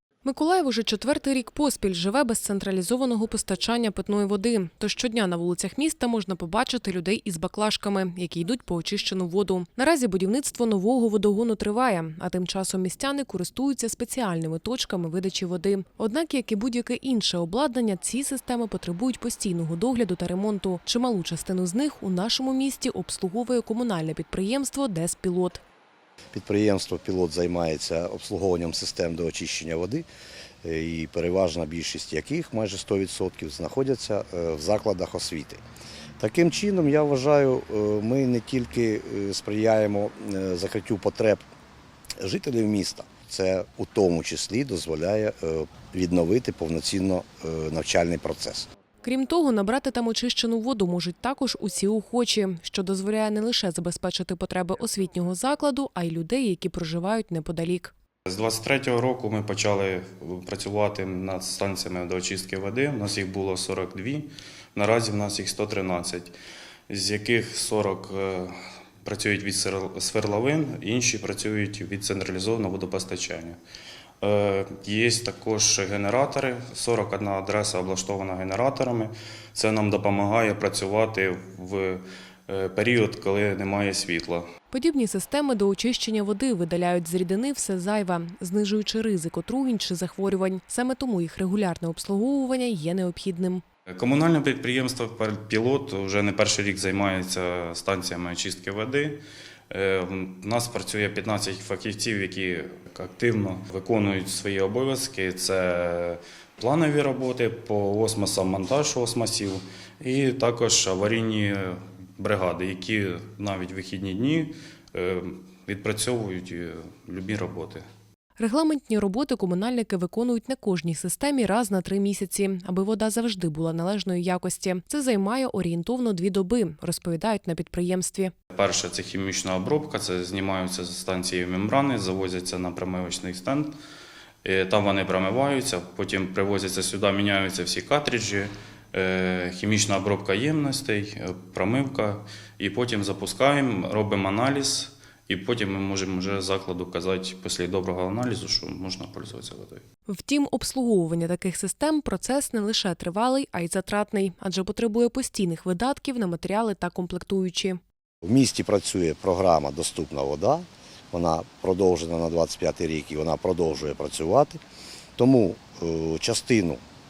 Миколаїв уже четвертий рік поспіль живе без централізованого постачання питної води. Тож щодня на вулицях міста можна побачити людей із баклажками, які йдуть по очищену воду. Наразі будівництво нового водогону триває, а тим часом містяни користуються спеціальними точками видачі води. Однак, як і будь-яке інше обладнання, ці системи потребують постійного догляду та ремонту. Чималу частину з них у нашому місті обслуговує комунальне підприємство «Деспілот». Підприємство Пілот займається обслуговуванням систем до очищення води, е, і переважна більшість яких, майже 100%, знаходяться е, в закладах освіти. Таким чином, я вважаю, е, ми не тільки сприяємо закриттю потреб жителів міста, це у тому числі дозволяє відновити повноцінно навчальний процес. Крім того, набрати там очищену воду можуть також усі охочі, що дозволяє не лише забезпечити потреби освітнього закладу, а й людей, які проживають неподалік. З 23-го року ми почали працювати над станціями до очистки води. У нас їх було 42, наразі в нас їх 113, з яких 40 е, працюють від сверловин, інші працюють від централізованого водопостачання. Е, Є також генератори, 41 адреса облаштована генераторами. Це нам допомагає працювати в е, період, коли немає світла. Подібні системи до очищення води видаляють з рідини все зайве, знижуючи ризик отруєнь чи захворювань. Саме тому їх регулярне обслуговування є необхідним. Комунальне підприємство Пілот вже не перший рік займається станціями очистки води. Е, У нас працює 15 фахівців, які активно виконують свої обов'язки. Це планові роботи по осмосам, монтаж осмосів і також аварійні бригади, які навіть вихідні дні е, відпрацьовують е, любі роботи. Регламентні роботи комунальники виконують на кожній системі раз на три місяці, аби вода завжди була належної якості. Це займає орієнтовно дві доби, розповідають на підприємстві. Перше це хімічна обробка, це знімаються з станції мембрани, завозяться на промивочний стенд. Е, Там вони промиваються, потім привозяться сюди, міняються всі картриджі, е, хімічна обробка ємностей, е, промивка, і потім запускаємо, робимо аналіз, і потім ми можемо вже закладу казати після доброго аналізу, що можна пользуватися водою. Втім, обслуговування таких систем процес не лише тривалий, а й затратний, адже потребує постійних видатків на матеріали та комплектуючі. В місті працює програма Доступна вода. Вона продовжена на 25 рік і вона продовжує працювати. Тому е, частину